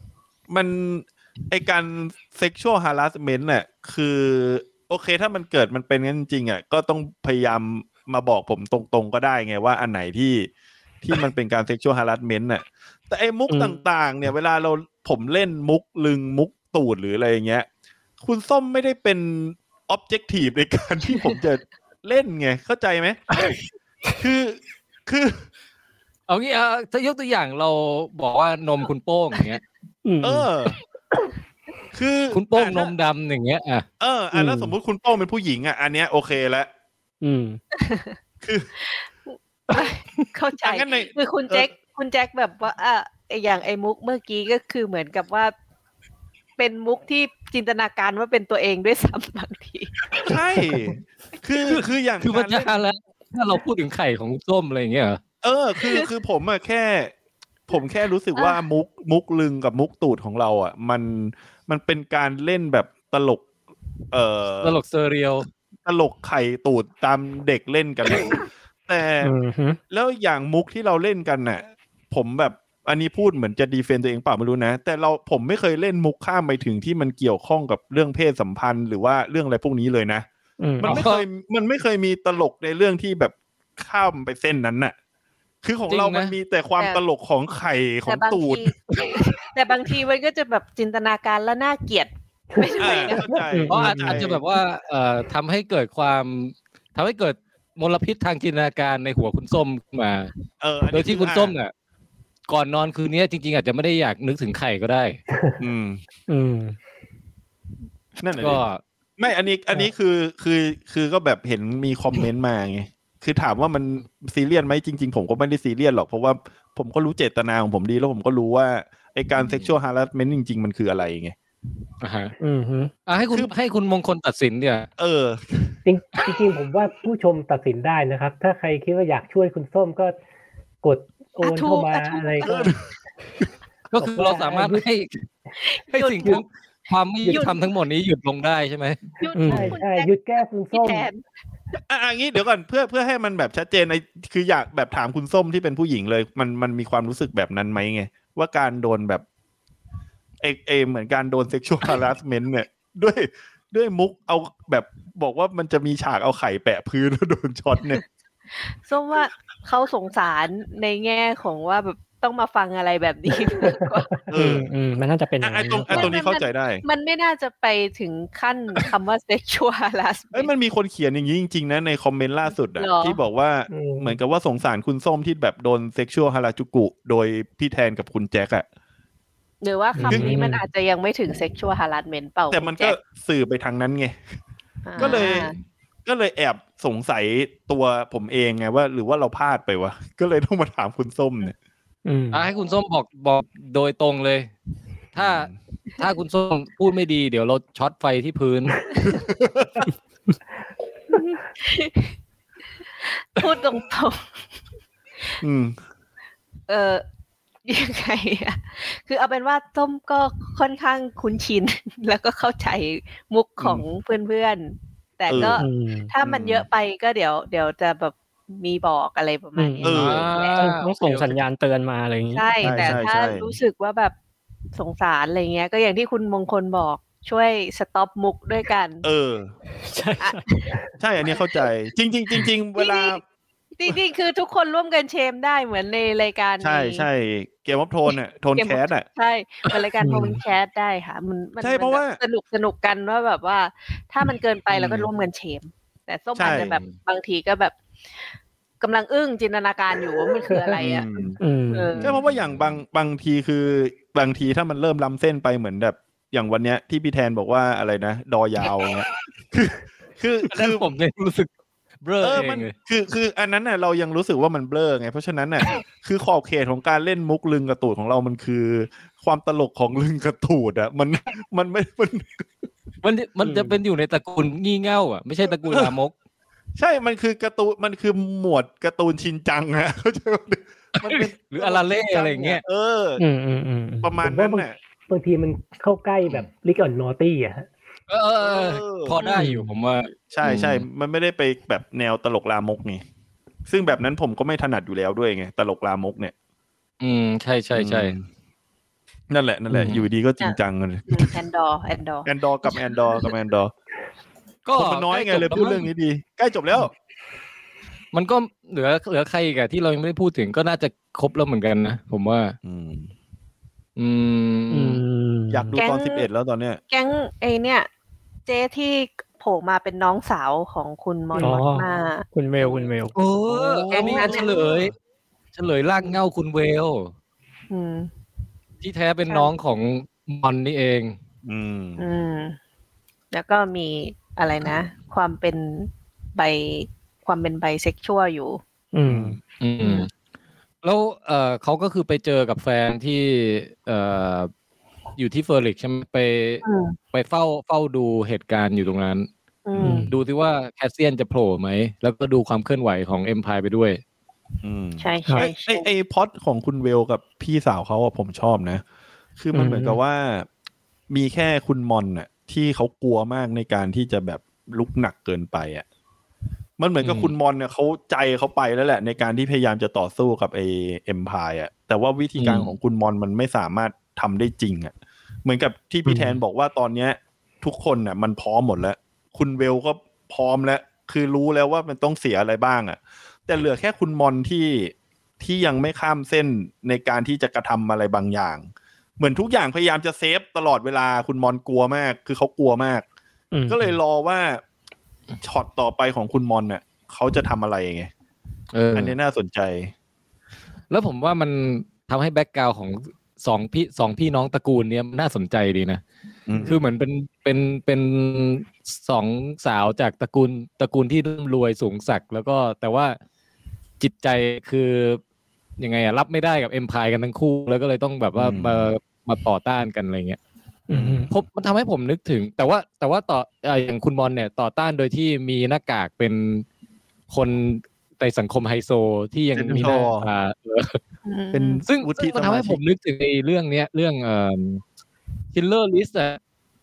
มันไอการ sexual harassment น่ะคือ โอเคถ้ามันเกิดมันเป็นงั้นจริงๆอ่ะก็ต้องพยายามมาบอกผมตรงๆก็ได้ไงว่าอันไหนที่ที่มันเป็นการ sexual harassment น่ะ แต่ไอ้มุกต่างๆ เนี่ย เวลาเราผมเล่นมุกลึงมุกตูดหรืออะไรอย่างเงี้ย คุณส้มไม่ได้เป็น objective ในการที่ผมจะเล่นไง เข้าใจไหม คือคือ เอางี้เอาถ้ายกตัวอย่างเราบอกว่านมคุณโป้งอย่างเงี้ย ม เออ คือ คุณโป้ง อ่ะ น ถ้าม ดำอย่างเงี้ยอ่ะ เอออ่ะแล้ว อืม สมมุติคุณโป้งเป็นผู้หญิงอ่ะอันเนี้ยโอเคแล้ว อืม คือ เข้าใจ อ่ะงั้น ใน คือคุณ เออ แจ็คคุณแจ็คแบบว่าอ่ะไอ้อย่างไอ้มุกเมื่อกี้ก็คือเหมือนกับว่า เป็นมุกที่จินตนาการว่าเป็นตัวเองด้วยซ้ำบาง ที ใช่ คือคืออย่าง คือมันจะการเล่น แล้วถ้าเราพูดถึงไข่ของส้มอะไรอย่างเงี้ยเหรอ เออคือคือผมอะแค่ ผมแค่รู้สึกว่ามุกมุกลึงกับมุกตูดของเราอะมันมันเป็นการเล่นแบบตลก เอ่อ ตลกเซเรียล ตลกไข่ตูดตามเด็กเล่นกันเลยแต่ อืมฮึ แล้วอย่างมุกที่เราเล่นกันน่ะ ผมแบบอันนี้พูดเหมือนจะดีเฟนต์ตัวเองเปล่าไม่รู้นะ แต่เราผมไม่เคยเล่นมุกข้ามไปถึงที่มันเกี่ยวข้องกับเรื่องเพศสัมพันธ์หรือว่าเรื่องอะไรพวกนี้เลยนะ อืม มันไม่เคยมันไม่เคยมีตลกในเรื่องที่แบบข้ามไปเส้นนั้นน่ะ คือของเรา มันมีแต่ความ แต่ ตลกของไข่ขอ แต่ ง บาง ตูด ที แต่บางทีมันก็จะแบบจินตนาการและน่าเกลียดไม่ใช่ อ่า นะ เข้าใจ เพราะอาจ เข้ อาจจะแบบว่าเอ่อทำให้เกิดความทำให้เกิดมลพิษทางจินตนาการในหัวคุณส้มขึ้นมา เอออัน โด นี้ ยที่คุณส้มเนี่ยก่อนนอนคืนนี้จริง ๆ อาจจะไม่ได้อยากนึกถึงไข่ก็ได้ อืม อืม นั่นแหละ ก็ ดิไม่อันนี้อันนี้คือคือคือก็แบบเห็นมีคอมเมนต์มาไงคือถามว่ามันซีเรียสไหมจริง ๆ ผมก็ไม่ได้ซีเรียสหรอกเพราะว่าผมก็รู้เจตนาของผมดีแล้วผมก็รู้ว่าไอการเซ็กชวลฮาร์ดเมนต์จริง ๆ มันคืออะไรไง อ่ะฮะ อืมฮึ อ่ะให้คุณ คือ ให้คุณมงคลตัดสินเนี่ย เออ จริงจริงๆผมว่าผู้ชมตัดสินได้นะครับ ถ้าใครคิดว่าอยากช่วยคุณส้มก็กดโอน อ่ะถูก เข้ามา อ่ะถูก อะไรก็ ก็คือเราสามารถให้ให้สิ่งทั้งความไม่ยุติธรรมทั้งหมดนี้หยุดลงได้ใช่ไหม หยุด ใช่ คุณ ใช่ แจ็ค หยุดแก้คุณ พี่ ส้ม แท น อ่ะอ่ะงี้เดี๋ยวก่อนเพื่อเพื่อให้มันแบบชัดเจนไอคืออยากแบบถามคุณส้มที่เป็นผู้หญิงเลย มันมันมีความรู้สึกแบบนั้นไหมไง ว่าการโดนแบบเอเอเหมือนการโดนเซ็กชวล a า a s เมน t เนี่ย ด้วย ด้วยมุกเอาแบบบอกว่ามันจะมีฉากเอาไข่แปะพื้นแล้วโดนช็อตเนี่ย ส้มว่าเขาสงสารในแง่ของว่าแบบต้องมาฟังอะไรแบบ นี้มากกว่า เอ อื อ มอืมมันน่าจะเป็น อ่ะไอ้ตรง มั ไอ้ น ตรงนี้เข้าใจได้ มันไม่น่าจะไปถึงขั้นคำว่า sexual เอ้ย harassment มันมีคนเขียนอย่างนี้จริง ๆ นะในคอมเมนต์ล่าสุดอะ หรอ ที่บอกว่า อืม เหมือนกับว่าสงสารคุณส้มที่แบบโดนเซ็กชวลฮาราจูกุ โดยพี่แทนกับคุณแจ็คอะ หรือว่าคำนี้ คือ มันอาจจะยังไม่ถึง sexual harassment เปล่า แต่มันก็ คุณแจ็ค สื่อไปทางนั้นไง ก็เลย อ่า ก็เลยแอบสงสัยตัวผมเองไงว่า หรือว่าเราพลาดไปวะ ก็เลยต้องมาถามคุณส้มเนี่ย อืม อ่ะให้คุณส้มบอกบอกโดยตรงเลย ถ้าถ้าคุณส้มพูดไม่ดี เดี๋ยวเราช็อตไฟที่พื้น พูดตรง อืม ๆเออยังไงอะคือเอาเป็นว่าส้มก็ค่อนข้างคุ้นชิน แล้วก็เข้าใจมุกของเพื่อนๆ แต่ก็ เ อืม ถ้ามันเยอะไปก็เดี๋ยว เดี๋ยวจะแบบมีบอกอะไรประมาณนี้ เอ อ ต้องต้องส่งสัญญาณเตือนมาอะไรอย่างนี้ ใช่ ใช่ แต่ ใช่ ถ้า ใช่ รู้สึกว่าแบบสงสารอะไรเงี้ย ก็อย่างที่คุณมงคลบอกช่วยสต็อปมุกด้วยกัน เออ ใช่ใช่ ใช่อันเนี้ยเข้าใจ จริงจริงจริงจริงเวลา จริงๆ คือทุกคนร่วมกันเชมได้เหมือนในรายการ ใช่ นี้ ใช่เกมวับโทนอ่ะโทน Game แค of สอ่ะ ใช่เหมือนรายการ อืม โมเมนต์แคสได้ค่ะ มันมัน ใช่เพราะว่า แบบสนุกสนุกกันว่าแบบว่า ถ้ามันเกินไปเราก็ร่วมกันเชม แต่ส้ม ใช่ อาจจะแบบบางทีก็แบบกำลังอึ้งจินตนาการอยู่ว่ามันคืออะไรอ่ะ อืม อืม เออ ใช่เพราะว่าอย่างบางบางทีคือบางทีถ้ามันเริ่มล้ำเส้นไปเหมือนแบบ อย่างวันเนี้ยที่พี่แทนบอกว่าอะไรนะ ดอยาวเนี้ย คือ คือผมเนี่ยรู้สึกเบลอ เออ เอ มัน งเลย คือคืออันนั้นน่ะเรายังรู้สึกว่ามันเบลอไง เพราะฉะนั้น น่ะ คือขอบเขตของการเล่นมุกลึงกระตูดของเรามันคือ ความตลกของลึงกระตูดอ่ะ มันมันไม่มัน มันมันจะเป็นอยู่ในตระกูลงี่เง่าอ่ะไม่ใช่ตระกูล ลามก ใช่มันคือการ์ตูนมันคือหมวดการ์ตูนชินจังฮะ เข้าใจไหมมันเป็น หรืออาราเล่อะไรอย่างเงี้ย เออ อืมอืมอืม ประมาณนั้นน่ะ บางทีมันเข้าใกล้แบบลิกออนนอตี้อ่ะฮะ เออเออเออ เออ พอได้อยู่ผมว่า ใช่ใช่มันไม่ได้ไปแบบแนวตลกลามกนี่ซึ่งแบบนั้นผมก็ไม่ถนัดอยู่แล้วด้วยไงตลกลามกเนี่ย อืม ใช่ใช่ใช่ อืมนั่นแหละนั่นแหละ อยู่ดีก็จริงจังเลย แอนดอร์แอนดอร์ แอนดอร์กับแอนดอร์กับแอนดอร์ ก็ คนมันน้อยไงเลย ใกจบ พูดเรื่องนี้ดี ใกล้จบแล้ว มันก็เหลือเหลือใครอีกอะที่เรายังไม่ได้พูดถึงก็น่าจะครบแล้วเหมือนกันนะผมว่า อืม อืม อยากดูตอนสิบเอ็ดแล้วตอนเนี้ย แก๊งไอเนี่ย เจ๊ที่โผล่มาเป็นน้องสาวของคุณมอนมอสมา คุณเวลคุณเวล โอ้ แก๊ อัน ง นี้ นั้น เฉลย เฉลยร่างเงาคุณเวล อืม ที่แท้เป็น ใช่ น้องของมอนนี่เอง อืม อืม แล้วก็มีอะไรนะ ความเป็นใบความเป็นใบเซ็กชวลอยู่ อืม อืม แล้วเออเขาก็คือไปเจอกับแฟนที่เอออยู่ที่เฟอร์ลิกซ์ใช่ไหมไป อืม ไปเฝ้าเฝ้าดูเหตุการณ์อยู่ตรงนั้น อื อื ม ม ดูที่ว่าแคสเซียนจะโผล่ไหม แล้วก็ดูความเคลื่อนไหวของเอ็มพายไปด้วย อืม ใช่ใช่ ไอ้ไอ ใช่ ไอพล็อดของคุณเวลกับพี่สาวเขาอะผมชอบนะ คือมัน อืม เหมือนกับว่า มีแค่คุณมอนน่ะ ที่เขากลัวมากในการที่จะแบบลุกหนักเกินไปอ่ะ มันเหมือนกับ อืม คุณมอนเนี่ยเขาใจเขาไปแล้วแหละ ในการที่พยายามจะต่อสู้กับไอเอ็มพายอ่ะ แต่ว่าวิธีการของคุณมอนมันไม่สามารถทำได้จริงอ่ะ เหมือนกับที่พี่แทนบอกว่าตอนเนี้ย ทุกคนน่ะ มันพร้อมหมดแล้ว คุณเวลก็พร้อมแล้ว คือรู้แล้วว่ามันต้องเสียอะไรบ้างอ่ะ แต่เหลือแค่คุณมอนที่ที่ยังไม่ข้ามเส้นในการที่จะกระทำอะไรบางอย่าง เหมือนทุกอย่างพยายามจะเซฟตลอดเวลาคุณมอนกลัวมาก คือเขากลัวมาก อืม ก็เลยรอว่าช็อตต่อไปของคุณมอนน่ะเขาจะทำอะไรไง เอออ อันนี้น่าสนใจ แล้วผมว่ามันทำให้แบ็กกราวของสองพี่สองพี่น้องตระกูลเนี้ยน่าสนใจดีนะ อืม คือเหมือนเป็นเป็นเป็นสองสาวจากตระกูลตระกูลที่ร่ำรวยสูงศักดิ์แล้วก็แต่ว่าจิตใจคือยังไงอะรับไม่ได้กับเอ็มพายกันทั้งคู่ แล้วก็เลยต้องแบบว่ามามาต่อต้านกันอะไรเงี้ย อืม ผมมันทำให้ผมนึกถึง แต่ว่าแต่ว่าต่อเอ่ออย่างคุณบอลเนี่ยต่อต้านโดยที่มีหน้ากากเป็นคนในสังคมไฮโซที่ยังมีหน้าตาเออ อืม เป็น ซึ่ง วุ ซึ่ ฒิ ง ส มันทำ มา ให้ผ ชิก มนึกถึงไอ้เรื่องเนี้ยเรื่องเอ่อชิลเลอร์ลิสอะ